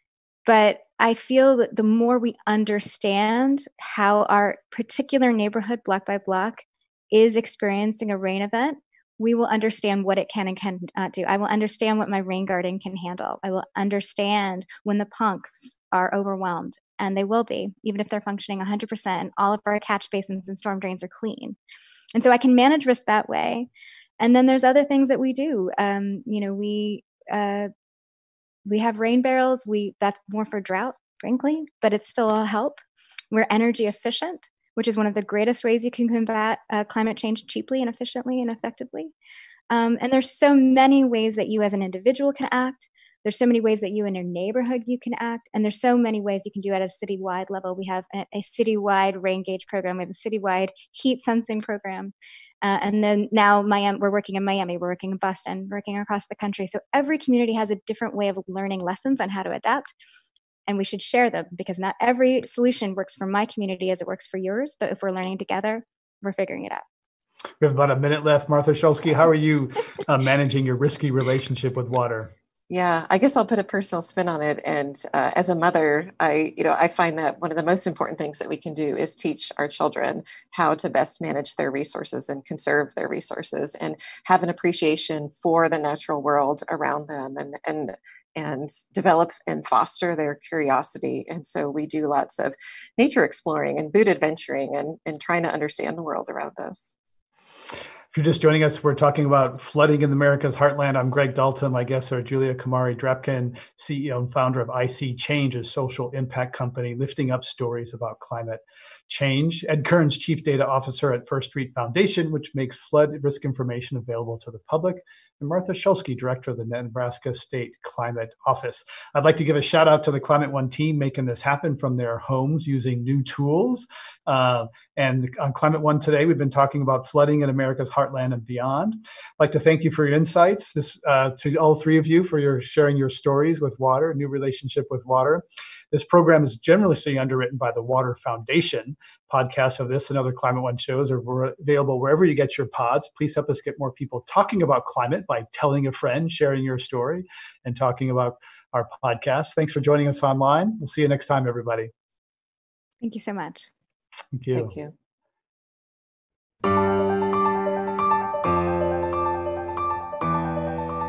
but I feel that the more we understand how our particular neighborhood, block by block, is experiencing a rain event, we will understand what it can and cannot do. I will understand what my rain garden can handle. I will understand when the punks are overwhelmed, and they will be, even if they're functioning 100% and all of our catch basins and storm drains are clean. And so I can manage risk that way. And then there's other things that we do. Um, you know, we uh, we have rain barrels. We that's more for drought, frankly, but it's still a help. We're energy efficient which is one of the greatest ways you can combat uh, climate change cheaply and efficiently and effectively. Um, and there's so many ways that you as an individual can act. There's so many ways that you in your neighborhood you can act, and there's so many ways you can do at a citywide level. We have a, a citywide rain gauge program. We have a citywide heat sensing program. Uh, and then now Miami, we're working in Miami, we're working in Boston, working across the country. So every community has a different way of learning lessons on how to adapt and we should share them because not every solution works for my community as it works for yours. But if we're learning together, we're figuring it out. We have about a minute left. Martha Shulski, how are you uh, managing your risky relationship with water? Yeah, I guess I'll put a personal spin on it. And uh, as a mother, I, you know, I find that one of the most important things that we can do is teach our children how to best manage their resources and conserve their resources, and have an appreciation for the natural world around them, and and and develop and foster their curiosity. And so we do lots of nature exploring and boot adventuring and, and trying to understand the world around us. If you're just joining us, we're talking about flooding in America's heartland. I'm Greg Dalton. My guests are Julia Kumari Drapkin, CEO and founder of ISeeChange, a social impact company lifting up stories about climate change. Ed Kearns, Chief Data Officer at First Street Foundation, which makes flood risk information available to the public, and Martha Shulski, Director of the Nebraska State Climate Office. I'd like to give a shout out to the Climate One team making this happen from their homes using new tools. Uh, and on Climate One today, we've been talking about flooding in America's heartland and beyond. I'd like to thank you for your insights. This uh, to all three of you for your sharing your stories with water, new relationship with water. This program is generously underwritten by the Water Foundation. Podcasts of this and other Climate One shows are available wherever you get your pods. Please help us get more people talking about climate by telling a friend, sharing your story, and talking about our podcast. Thanks for joining us online. We'll see you next time, everybody. Thank you so much. Thank you. Thank you.